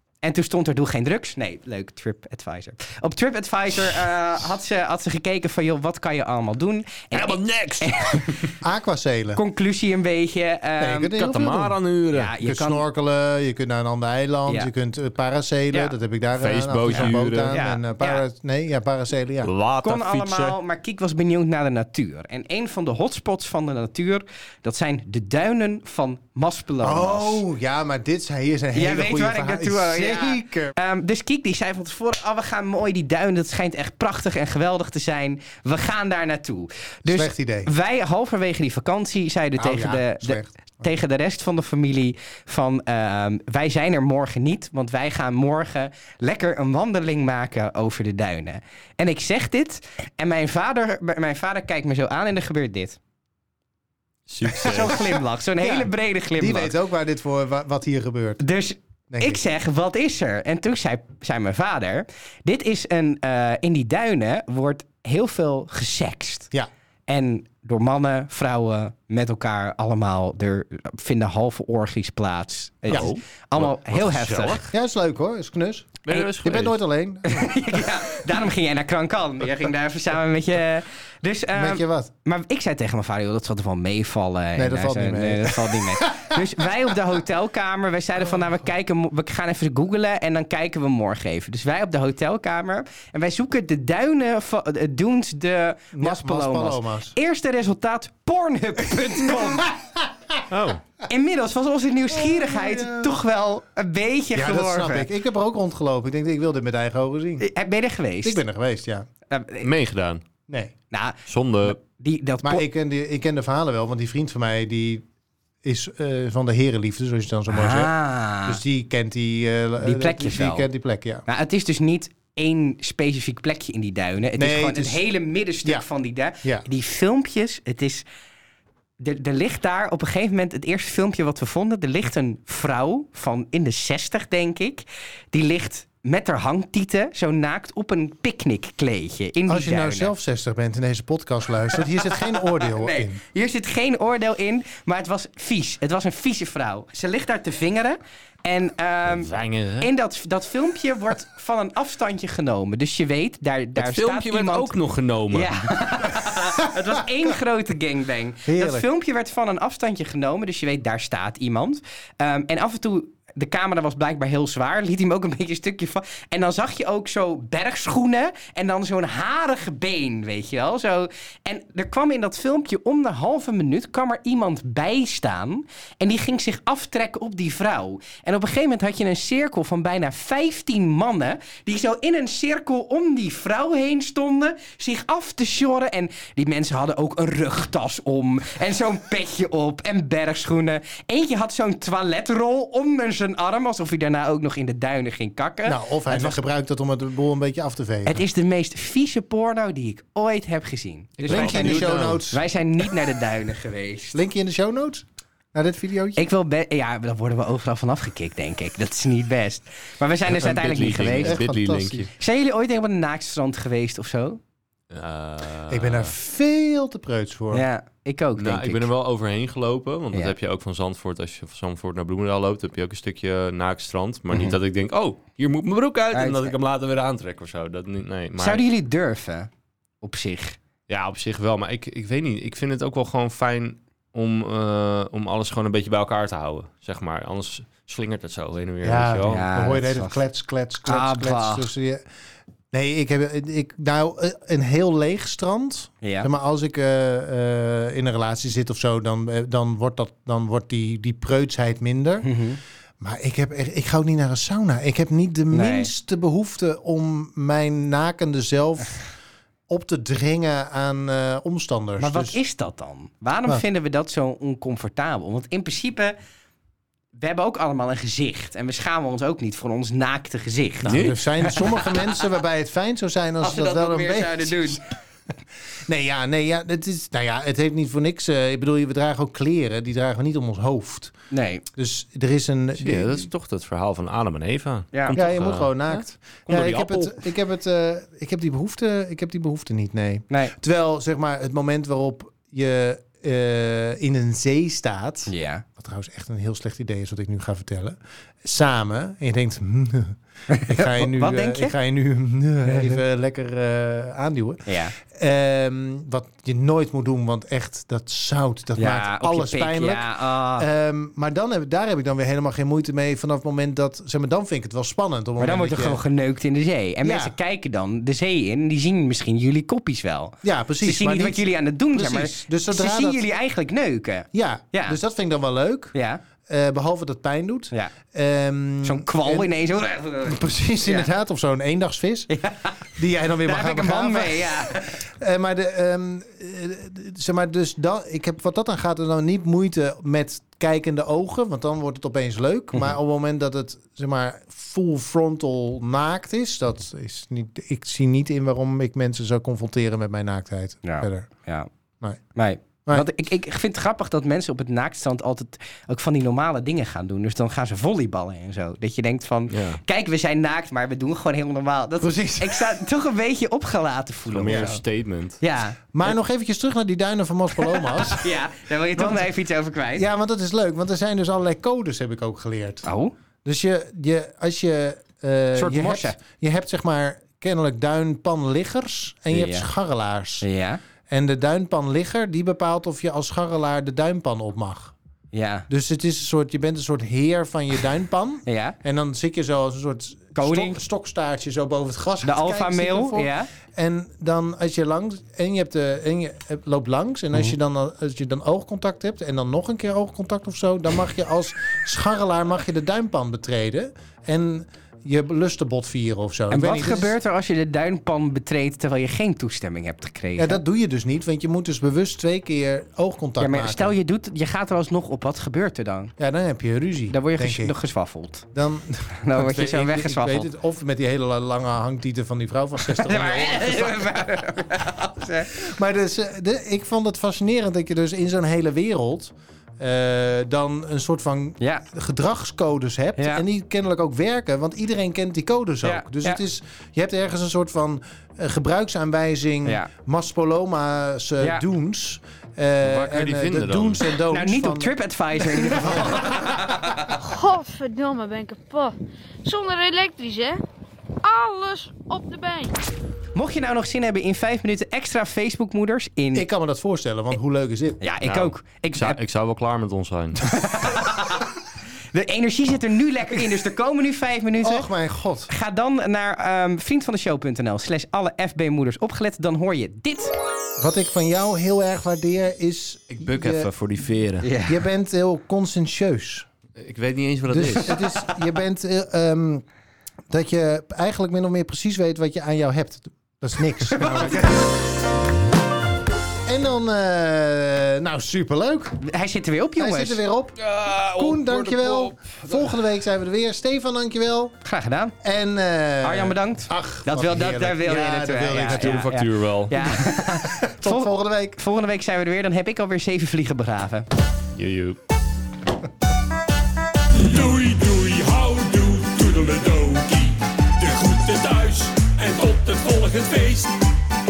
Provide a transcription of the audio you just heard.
En toen stond er doe geen drugs. Nee, leuk, TripAdvisor. Op TripAdvisor eh, had, ze, had ze gekeken van... joh, wat kan je allemaal doen? En Helemaal niks! Aquacelen. conclusie een beetje. je ehm, kunt heel veel doen. Katamaran huren. ja, Je, je kunt kan snorkelen, je kunt naar een ander eiland, Ja. je kunt eh, paracelen, Ja. dat heb ik daar Feestbootje aan, boot huren. aan. Ja. En, eh, para- Nee, ja, paracelen, ja. kon Waterfietsen. allemaal, maar Kiek was benieuwd naar de natuur. En een van de hotspots van de natuur, dat zijn de duinen van Maspeloomas. Oh, ja, maar dit zijn, hier zijn Jij hele weet goede waar ik verhalen. naartoe wou, ja. Zeker. Ehm, dus Kiek die zei van tevoren, oh, we gaan mooi die duinen, dat schijnt echt prachtig en geweldig te zijn. We gaan daar naartoe. Dus Slecht idee. wij halverwege die vakantie zeiden Nou tegen, ja, de, de, slecht. tegen de rest van de familie van ehm, wij zijn er morgen niet, want wij gaan morgen lekker een wandeling maken over de duinen. En ik zeg dit en mijn vader, m- mijn vader kijkt me zo aan en er gebeurt dit. Succes. Zo'n glimlach, zo'n hele brede Die glimlach. weet ook waar dit voor, wa- wat hier gebeurt. Dus Denk ik, ik. zeg, wat is er? En toen zei, zei mijn vader, dit is een, eh, in die duinen wordt heel veel gesext. Ja. En door mannen, vrouwen, met elkaar allemaal. Er vinden halve orgies plaats. Het Ja. is allemaal Wat- wat heel gezellig. heftig. Ja, is leuk hoor. Is knus. Ben je er eens Je bent geweest? nooit alleen. ja, daarom ging jij naar Krankan. Jij ging daar even samen met je... Dus, ehm, Weet je wat? Maar ik zei tegen mijn vader, joh, dat zal er wel meevallen. En dat hij valt zei, niet mee. Nee, dat valt niet mee. dus wij op de hotelkamer, wij zeiden van, Oh. nou, we, kijken, mo- we gaan even googlen en dan kijken we morgen even. Dus wij op de hotelkamer en wij zoeken de duinen van eh, Dunes de Maspalomas. Maspalomas. Eerste resultaat, pornhub.com. Oh. Inmiddels was onze nieuwsgierigheid toch wel een beetje Ja, dat geworven. snap ik. Ik heb er ook rondgelopen. Ik denk, ik wil dit met eigen ogen zien. Eh, Ben je er geweest? Ik ben er geweest, ja. Nou, Meegedaan. Nee. nou, Zonde. die, dat Maar por- ik ken, de, ik ken de verhalen wel, want die vriend van mij die is eh, van de herenliefde, zoals je dan zo mooi zegt. Ah. Dus die kent die, eh, Die plekjes die, wel. kent die plek, ja. Maar het is dus niet één specifiek plekje in die duinen. Het is Nee, gewoon het het, is- hele middenstuk Ja. van die duinen. Ja. Die filmpjes, het is... Er, er ligt daar op een gegeven moment het eerste filmpje wat we vonden. Er ligt een vrouw van in de 60, denk ik. Die ligt met haar hangtieten zo naakt op een picknickkleedje in die Als je nou duinen. zelf 60 bent en deze podcast luistert, hier zit geen oordeel Nee, in. hier zit geen oordeel in, maar het was vies. Het was een vieze vrouw. Ze ligt daar te vingeren en ehm, Zangen. in dat, dat filmpje wordt van een afstandje genomen. Dus je weet, daar, daar Het staat filmpje werd iemand... ook nog genomen. Ja. het was één grote gangbang. Heerlijk. Dat filmpje werd van een afstandje genomen, dus je weet, daar staat iemand. Ehm, en af en toe, de camera was blijkbaar heel zwaar, liet hij hem ook een beetje een stukje van. En dan zag je ook zo bergschoenen en dan zo'n harige been, weet je wel. Zo. En er kwam in dat filmpje om de halve minuut, kwam er iemand bij staan. En die ging zich aftrekken op die vrouw. En op een gegeven moment had je een cirkel van bijna 15 mannen. die zo in een cirkel om die vrouw heen stonden. zich af te sjorren. En die mensen hadden ook een rugtas om. en zo'n petje op. en bergschoenen. Eentje had zo'n toiletrol onder zijn arm. alsof hij daarna ook nog in de duinen ging kakken. Nou, of hij gebruikt dat om het boel een beetje af te vegen. Het is de meest vieze porno die ik ooit heb gezien. Dus wij Linkje zijn, in de nu show nou. notes. wij zijn niet naar de duinen geweest. Linkje in de show notes? Naar dit videootje? Ik wil be- ja, daar worden we overal vanaf gekikt, denk ik. Dat is niet best. Maar we zijn dus uiteindelijk niet geweest. Echt Bitly linkje. fantastisch. Zijn jullie ooit helemaal naar Naakstrand geweest of zo? Eh, ik ben daar veel te preuts voor. Ah. Ja, ik ook, denk Nou, ik ben er wel overheen gelopen, want dat Ja. heb je ook van Zandvoort. Als je van Zandvoort naar Bloemendaal loopt, heb je ook een stukje naakt strand. Maar niet Mhm. dat ik denk, oh, hier moet mijn broek uit, en Uit, dat ja. ik hem later weer aantrek of zo. Dat niet, nee, maar... Zouden jullie durven? Op zich. Ja, op zich wel. Maar ik, ik weet niet. Ik vind het ook wel gewoon fijn om, eh, om alles gewoon een beetje bij elkaar te houden. Zeg maar. Anders slingert het zo heen en weer. Ja, weet je wel. ja. dan hoor je de dat hele tijd is klets, klets, klets, Ah, klets bah. tussen je. Nee, ik heb ik, nou, eh, een heel leeg strand. Ja. Zeg maar als ik eh, eh, in een relatie zit of zo, dan, eh, dan wordt, dat, dan wordt die, die preutsheid minder. Mhm. Maar ik, heb, echt- ik ga ook niet naar een sauna. Ik heb niet de Nee. minste behoefte om mijn nakende zelf op te dringen aan eh, omstanders. Maar wat Dus- is dat dan? Waarom Wat? vinden we dat zo oncomfortabel? Want in principe, we hebben ook allemaal een gezicht. En we schamen ons ook niet voor ons naakte gezicht. Nou, er zijn sommige mensen waarbij het fijn zou zijn als, als we ze dat, dat, wel nog een meer beetje... zouden doen. Nee, ja, nee, ja, het is, nou ja, het heeft niet voor niks. eh, ik bedoel, we dragen ook kleren, die dragen we niet om ons hoofd. Nee. Dus er is een. Zie je, dat is toch dat verhaal van Adam en Eva. Ja. Komt ja, toch, je moet eh, gewoon naakt. Kom Ja, door die ik, heb appel. het, ik, heb het, eh, ik heb die behoefte, ik heb die behoefte niet, nee. Nee. Terwijl, zeg maar, het moment waarop je eh, in een zee staat, Ja. wat trouwens echt een heel slecht idee is wat ik nu ga vertellen, samen, en je denkt, "Hmm, ik ga je nu, Wat eh, denk je? Ik ga je nu hmm, even lekker eh, aanduwen. Ja. Ehm, wat je nooit moet doen, want echt, dat zout, dat maakt op je alles pik, pijnlijk. Ja, ah. Ehm, maar dan heb, daar heb ik dan weer helemaal geen moeite mee vanaf het moment dat... Zeg maar, dan vind ik het wel spannend. Op het maar dan wordt moment er gewoon dat geneukt in de zee. En Ja. mensen kijken dan de zee in. en Die zien misschien jullie koppies wel. je- Ja, precies. ze zien maar niet, wat jullie aan het doen zijn. Maar Precies. Dus ze zodra zien dat- jullie eigenlijk neuken. Ja, Ja. dus dat vind ik dan wel leuk. Ja. Eh, behalve dat pijn doet. ja. Ehm, Zo'n kwal en- ineens. Daar Precies, Ja. inderdaad. Of zo'n eendagsvis. Die jij dan weer mag heb ik gaan een band begraven. mee. Ja. Eh, maar, de, ehm, eh, d- zeg maar, dus dan, ik heb wat dat dan gaat, er dan niet moeite met kijkende ogen, want dan wordt het opeens Mhm. leuk. Maar op het moment dat het zeg maar full frontal naakt is, dat is niet. Ik zie niet in waarom ik mensen zou confronteren met mijn naaktheid. Ja. Verder. Ja. Nee. Nee. Nee. Want ik, ik vind het grappig dat mensen op het naaktstand altijd ook van die normale dingen gaan doen. Dus dan gaan ze volleyballen en zo. Dat je denkt van, Ja. kijk, we zijn naakt, maar we doen gewoon heel normaal. Dat, Precies. Ik sta toch een beetje opgelaten voelen. Nog meer of een zo. statement. Ja, Maar nog eventjes terug naar die duinen van Maspalomas. ja, daar wil je toch nog even iets over kwijt. ja, want dat is leuk, want er zijn dus allerlei codes, heb ik ook geleerd. Oh, Dus je, je, als je. eh, soort je morsen. hebt, je hebt zeg maar kennelijk duinpanliggers en je hebt Ja. scharrelaars. ja, En de duinpanligger, die bepaalt of je als scharrelaar de duinpan op mag. ja, Dus het is een soort, je bent een soort heer van je duinpan. ja. En dan zit je zo als een soort Koning. stok- stokstaartje zo boven het gras. De aan het alfa kijken, zit mail, ervoor. ja. En dan als je langs, en je, hebt de, en je hebt- loopt langs. En als Mhm. je, dan, als je dan oogcontact hebt en dan nog een keer oogcontact of zo. Dan mag je als scharrelaar mag je de duinpan betreden. En je lustenbod vieren of zo. Ik En weet wat niet, dit is- gebeurt er als je de duinpan betreedt terwijl je geen toestemming hebt gekregen? Ja, dat doe je dus niet. Want je moet dus bewust twee keer oogcontact Ja, maar maken. stel je doet, je gaat er alsnog op, wat gebeurt er dan? Ja, dan heb je ruzie. Dan word je denk ges- ik. nog gezwaffeld. Dan Dan word je Ik- zo ik- ik weggezwaffeld. weet het. Of met die hele lange hangtieten van die vrouw van 60 Ja, jaar. maar- Maar dus, eh, de- ik vond het fascinerend dat je dus in zo'n hele wereld... eh, dan een soort van ja, gedragscodes hebt. Ja. En die kennelijk ook werken. Want iedereen kent die codes Ja, ook. Dus ja. het is, je hebt ergens een soort van eh, gebruiksaanwijzing... Ja. Maspoloma's eh, Ja. doens. eh, Waar kun je en, die eh, vinden de dan? doens en don'ts. nou niet van- op TripAdvisor in ieder geval. Godverdomme, ben ik kapot. Zonder elektrisch, hè? Alles op de been. Mocht je nou nog zin hebben in vijf minuten extra Facebookmoeders in... Ik kan me dat voorstellen, want hoe leuk is dit? ja, ik Nou, ook. Ik, Ik zou, ik zou wel klaar met ons zijn. De energie zit er nu lekker in, dus er komen nu vijf minuten. Och mijn god. Ga dan naar ehm, vriendvandeshow.nl slash alle FB-moeders opgelet. Dan hoor je dit. Wat ik van jou heel erg waardeer is... Ik buk je- even voor die veren. Je bent heel conscientieus. Ik weet niet eens wat het Dus is. het is, je bent eh, ehm, dat je eigenlijk min of meer precies weet wat je aan jou hebt. Dat is niks. Nou, en dan, eh, nou superleuk. Hij zit er weer op, jongens. Hij zit er weer op. Koen, dankjewel. Volgende week zijn we er weer. Stefan, dankjewel. Graag gedaan. En eh Ah, Arjan, bedankt. Ach, Dat wat wil, dat, heerlijk. daar wil ja, je naartoe. dat wil ik ja, natuurlijk. Stuur de ja, ja. factuur wel. Ja. Tot Vol- volgende week. Volgende week zijn we er weer. Dan heb ik alweer zeven vliegen begraven. Joejoe. Doei, doei, houdoe, toedeledokie. De groeten thuis en tot het volgende feest.